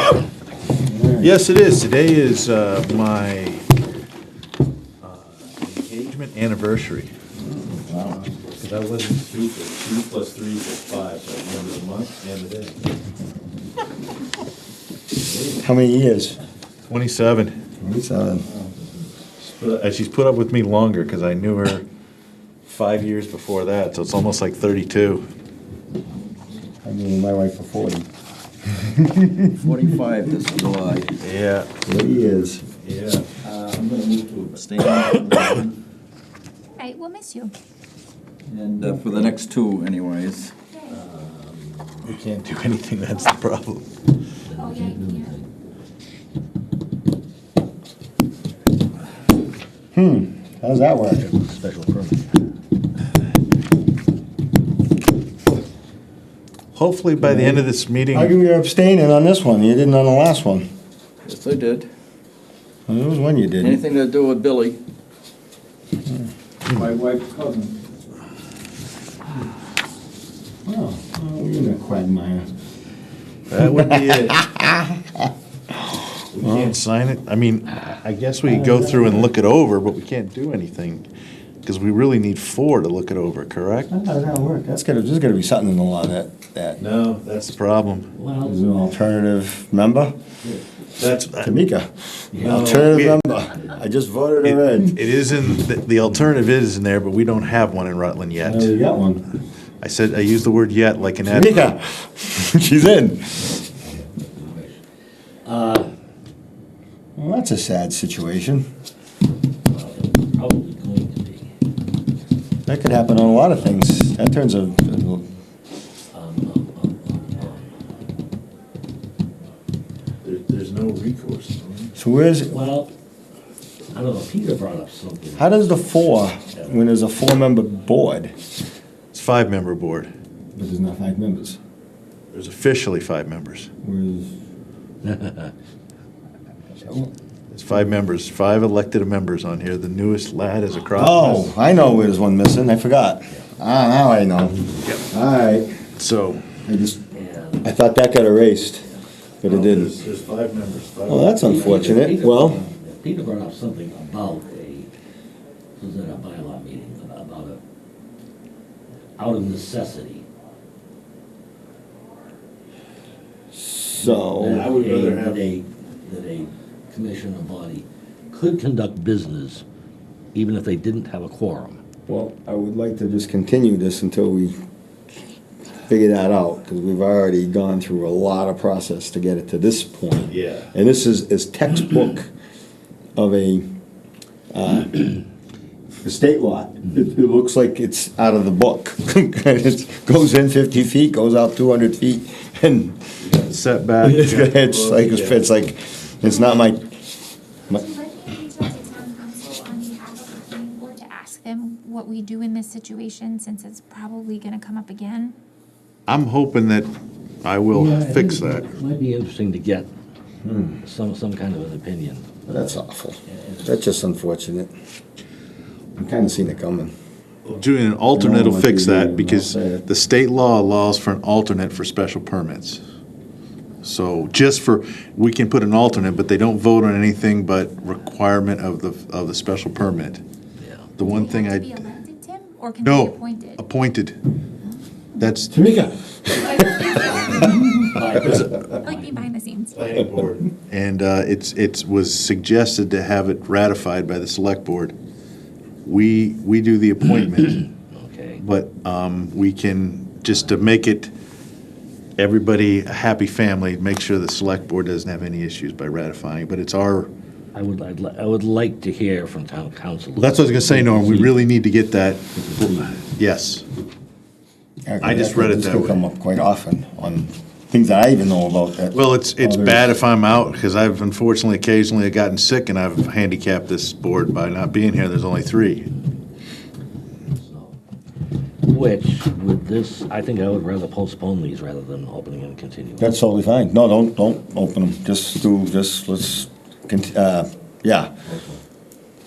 Yes, it is. Today is uh, my uh, engagement anniversary. Because I wasn't stupid. Two plus three equals five, so I remember the month and the day. How many years? Twenty-seven. Twenty-seven. Uh, She's put up with me longer because I knew her five years before that, so it's almost like thirty-two. I knew my wife for forty. 45 this July. Yeah, Forty years. yeah. I'm going to move to abstain. Right, we'll miss you. And uh, for the next two anyways. We can't do anything, that's the problem. Oh, yeah, yeah. How's that work? Special permit. Hopefully, by the end of this meeting. How come you're abstaining on this one? You didn't on the last one. Yes, I did. Well, There was one you didn't. Anything to do with Billy. My wife's cousin. Oh, well, you're in a quagmire. That would be it. We can't sign it, I mean, I guess we could go through and look it over, but we can't do anything, because we really need four to look it over, correct? How does that work? That's gotta, there's gotta be something in the law that, that No, that's the problem. is an alternative member. That's, Tamika, No. alternative member. I just voted her in. it it is in, the- the alternative is in there, but we don't have one in Rutland Oh, you yet. got one. I said, I used the word yet like an adverb. Tamika, she's in. Well, that's a sad situation. probably going to be. That could happen on a lot of things. That turns a, Um, um, um, um, um. There- There's no recourse. so where's, Well, I don't know, Peter brought up something. how does the four, when there's a four-member board? It's five-member board, But there's not five members. there's officially five members. Whereas. There's five members, five elected members on here, the newest lad is across. Oh, I know where there's one missing. I forgot. Ah, now I know. Yep. All right. So. I just, And I thought that got erased, but it There's- didn't. There's five members. five- Well, that's unfortunate. Peter- Well, Peter brought up something about a, was it a bylaw meeting, about a, out of necessity. so. I would that a- rather have- That a, that a commission or body could conduct business even if they didn't have a quorum. Well, I would like to just continue this until we figure that out, because we've already gone through a lot of process to get it to this point. Yeah. And this is, is textbook of a, uh, state law. It, it looks like it's out of the book. It goes in fifty feet, goes out two hundred feet, and Setback. it's like, it's like, it's not my, Would you like me to reach out to town council on behalf of the planning board to ask them what we do in this situation, since it's probably gonna come up again? I'm hoping that I will Yeah, I fix think that. It might be interesting to get hmm, some, some kind of an opinion. that's awful. That's just unfortunate. I've kinda seen it coming. Doing an alternate will what you fix mean, that I'll because say it. the state law allows for an alternate for special permits. So just for, we can put an alternate, but they don't vote on anything but requirement of the, of the special permit. Yeah. The one thing Be I, elected, Tim, or can they be no, appointed? appointed. That's. Tamika, Like be behind the scenes. And uh, it's, it was suggested to have it ratified by the select board. We, we do the appointment. Okay. But um, we can, just to make it everybody a happy family, make sure the select board doesn't have any issues by ratifying, but it's our, I would, I'd li- I would like to hear from town council. that's what I was gonna say, Norm, we really need to get that, yes. I just read it This that could way. come up quite often on things that I even know about that. Well, it's, it's others- bad if I'm out, because I've unfortunately occasionally gotten sick and I've handicapped this board by not being here, there's only three. So, Which, with this, I think I would rather postpone these rather than opening and continuing. That's totally fine. No, don't, don't open them. Just do, just, let's, cont- uh, yeah.